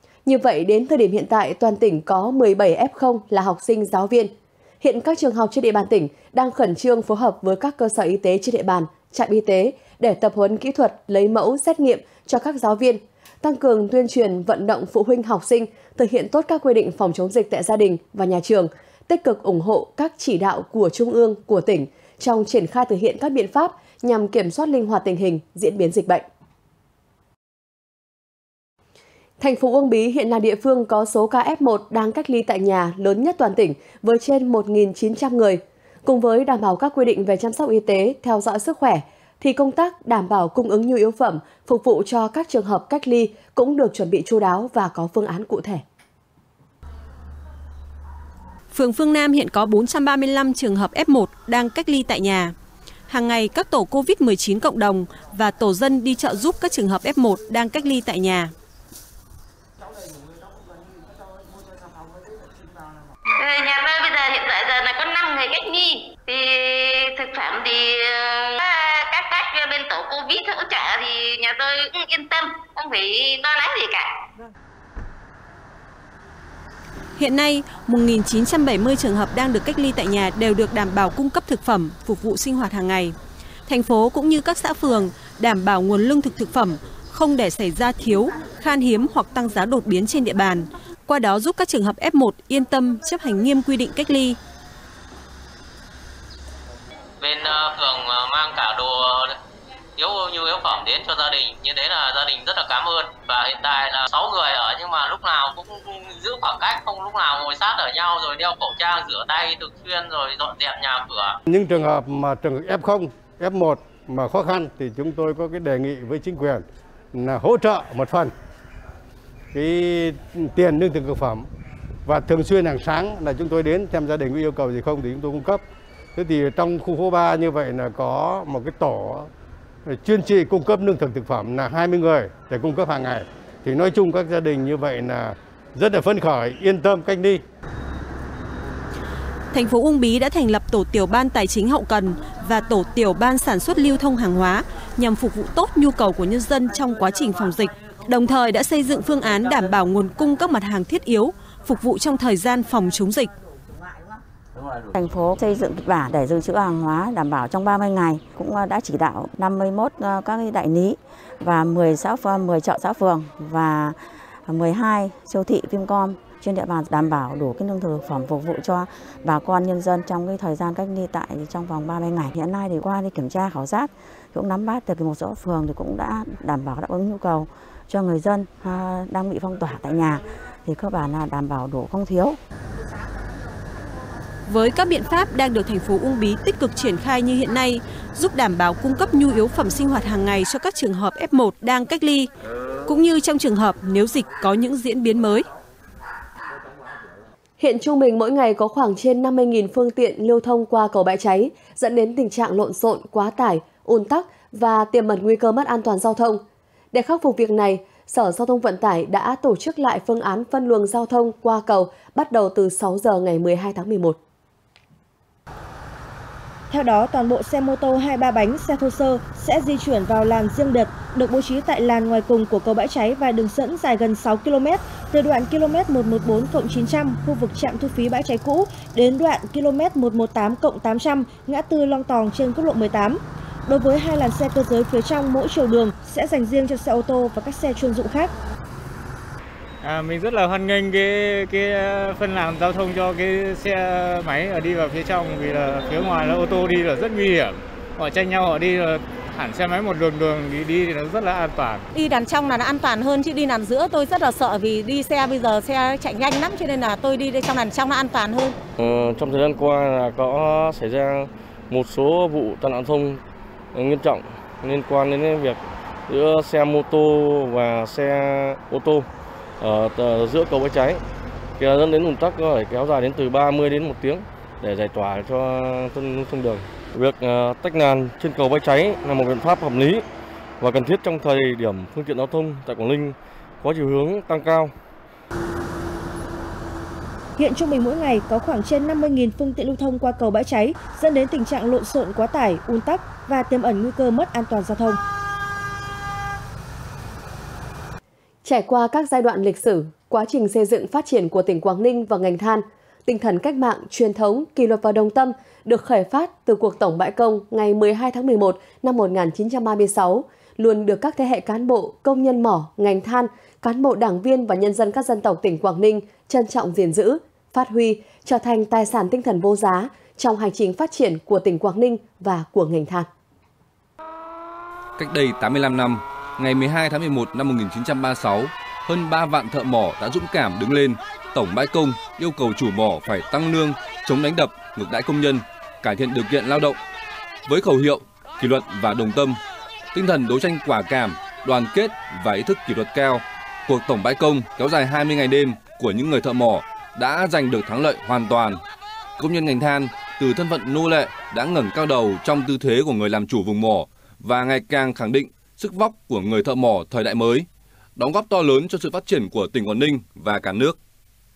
Như vậy, đến thời điểm hiện tại, toàn tỉnh có 17 F0 là học sinh giáo viên. Hiện các trường học trên địa bàn tỉnh đang khẩn trương phối hợp với các cơ sở y tế trên địa bàn, trạm y tế để tập huấn kỹ thuật lấy mẫu xét nghiệm cho các giáo viên, tăng cường tuyên truyền vận động phụ huynh học sinh thực hiện tốt các quy định phòng chống dịch tại gia đình và nhà trường, tích cực ủng hộ các chỉ đạo của Trung ương, của tỉnh trong triển khai thực hiện các biện pháp nhằm kiểm soát linh hoạt tình hình diễn biến dịch bệnh. Thành phố Uông Bí hiện là địa phương có số ca F1 đang cách ly tại nhà lớn nhất toàn tỉnh với trên 1.900 người. Cùng với đảm bảo các quy định về chăm sóc y tế, theo dõi sức khỏe, thì công tác đảm bảo cung ứng nhu yếu phẩm phục vụ cho các trường hợp cách ly cũng được chuẩn bị chu đáo và có phương án cụ thể. Phường Phương Nam hiện có 435 trường hợp F1 đang cách ly tại nhà. Hàng ngày, các tổ COVID-19 cộng đồng và tổ dân đi chợ giúp các trường hợp F1 đang cách ly tại nhà. Ờ, nhà tôi bây giờ hiện tại giờ là có 5 người cách ly. Thì thực phẩm thì ờ, các các ờ, bên tổ Covid hỗ trợ thì nhà tôi cũng yên tâm, không phải lo lắng gì cả. Hiện nay, 1.970 trường hợp đang được cách ly tại nhà đều được đảm bảo cung cấp thực phẩm, phục vụ sinh hoạt hàng ngày. Thành phố cũng như các xã phường đảm bảo nguồn lương thực thực phẩm, không để xảy ra thiếu, khan hiếm hoặc tăng giá đột biến trên địa bàn. Qua đó giúp các trường hợp F1 yên tâm chấp hành nghiêm quy định cách ly. Bên uh, phường uh, mang cả đồ yếu nhu yếu phẩm đến cho gia đình như thế là gia đình rất là cảm ơn. Và hiện tại là 6 người ở nhưng mà lúc nào cũng giữ khoảng cách không lúc nào ngồi sát ở nhau rồi đeo khẩu trang rửa tay thường xuyên rồi dọn dẹp nhà cửa. Những trường hợp mà trường hợp F0 F1 mà khó khăn thì chúng tôi có cái đề nghị với chính quyền là hỗ trợ một phần cái tiền lương thực thực phẩm và thường xuyên hàng sáng là chúng tôi đến xem gia đình có yêu cầu gì không thì chúng tôi cung cấp. Thế thì trong khu phố 3 như vậy là có một cái tổ chuyên trị cung cấp lương thực thực phẩm là 20 người để cung cấp hàng ngày. Thì nói chung các gia đình như vậy là rất là phấn khởi, yên tâm cách ly. Thành phố Uông Bí đã thành lập tổ tiểu ban tài chính hậu cần và tổ tiểu ban sản xuất lưu thông hàng hóa nhằm phục vụ tốt nhu cầu của nhân dân trong quá trình phòng dịch. Đồng thời đã xây dựng phương án đảm bảo nguồn cung các mặt hàng thiết yếu phục vụ trong thời gian phòng chống dịch. Thành phố xây dựng kịch bản để dự trữ hàng hóa đảm bảo trong 30 ngày cũng à, đã chỉ đạo 51 à, các đại lý và 10 xã phường, 10 chợ xã phường và 12 siêu thị Vincom trên địa bàn đảm bảo đủ cái lương thực phẩm phục vụ cho bà con nhân dân trong cái thời gian cách ly tại trong vòng 30 ngày. Hiện nay thì qua đi kiểm tra khảo sát cũng nắm bắt được một số phường thì cũng đã đảm bảo đáp ứng nhu cầu cho người dân đang bị phong tỏa tại nhà thì cơ bản là đảm bảo đủ không thiếu. Với các biện pháp đang được thành phố Uông Bí tích cực triển khai như hiện nay, giúp đảm bảo cung cấp nhu yếu phẩm sinh hoạt hàng ngày cho các trường hợp F1 đang cách ly, cũng như trong trường hợp nếu dịch có những diễn biến mới. Hiện trung bình mỗi ngày có khoảng trên 50.000 phương tiện lưu thông qua cầu bãi cháy, dẫn đến tình trạng lộn xộn, quá tải, ùn tắc và tiềm ẩn nguy cơ mất an toàn giao thông. Để khắc phục việc này, Sở Giao thông Vận tải đã tổ chức lại phương án phân luồng giao thông qua cầu bắt đầu từ 6 giờ ngày 12 tháng 11. Theo đó, toàn bộ xe mô tô 23 bánh, xe thô sơ sẽ di chuyển vào làn riêng biệt, được bố trí tại làn ngoài cùng của cầu bãi cháy và đường dẫn dài gần 6 km, từ đoạn km 114 900 khu vực trạm thu phí bãi cháy cũ đến đoạn km 118 800 ngã tư Long Tòng trên quốc lộ 18. Đối với hai làn xe cơ giới phía trong mỗi chiều đường sẽ dành riêng cho xe ô tô và các xe chuyên dụng khác. À, mình rất là hoan nghênh cái cái phân làn giao thông cho cái xe máy ở đi vào phía trong vì là phía ngoài là ô tô đi là rất nguy hiểm. Họ tranh nhau họ đi là hẳn xe máy một đường đường đi đi thì nó rất là an toàn. Đi đàn trong là nó an toàn hơn chứ đi đàn giữa tôi rất là sợ vì đi xe bây giờ xe chạy nhanh lắm cho nên là tôi đi trong đàn trong nó an toàn hơn. Ừ, trong thời gian qua là có xảy ra một số vụ tai nạn thông nghiêm trọng liên quan đến việc giữa xe mô tô và xe ô tô ở giữa cầu bãi cháy thì dẫn đến ùn tắc có thể kéo dài đến từ 30 đến một tiếng để giải tỏa cho dân thông đường. Việc ờ, tách làn trên cầu bãi cháy là một biện pháp hợp lý và cần thiết trong thời điểm phương tiện giao thông tại Quảng Ninh có chiều hướng tăng cao. Hiện trung bình mỗi ngày có khoảng trên 50.000 phương tiện lưu thông qua cầu bãi cháy, dẫn đến tình trạng lộn xộn quá tải, un tắc và tiềm ẩn nguy cơ mất an toàn giao thông. Trải qua các giai đoạn lịch sử, quá trình xây dựng phát triển của tỉnh Quảng Ninh và ngành than, tinh thần cách mạng, truyền thống, kỷ luật và đồng tâm được khởi phát từ cuộc tổng bãi công ngày 12 tháng 11 năm 1936, luôn được các thế hệ cán bộ, công nhân mỏ, ngành than, cán bộ đảng viên và nhân dân các dân tộc tỉnh Quảng Ninh trân trọng gìn giữ, phát huy, trở thành tài sản tinh thần vô giá trong hành trình phát triển của tỉnh Quảng Ninh và của ngành than. Cách đây 85 năm, ngày 12 tháng 11 năm 1936, hơn 3 vạn thợ mỏ đã dũng cảm đứng lên, tổng bãi công yêu cầu chủ mỏ phải tăng lương, chống đánh đập, ngược đãi công nhân, cải thiện điều kiện lao động. Với khẩu hiệu kỷ luật và đồng tâm, tinh thần đấu tranh quả cảm, đoàn kết và ý thức kỷ luật cao, cuộc tổng bãi công kéo dài 20 ngày đêm của những người thợ mỏ đã giành được thắng lợi hoàn toàn. Công nhân ngành than từ thân phận nô lệ đã ngẩng cao đầu trong tư thế của người làm chủ vùng mỏ và ngày càng khẳng định sức vóc của người thợ mỏ thời đại mới, đóng góp to lớn cho sự phát triển của tỉnh Quảng Ninh và cả nước.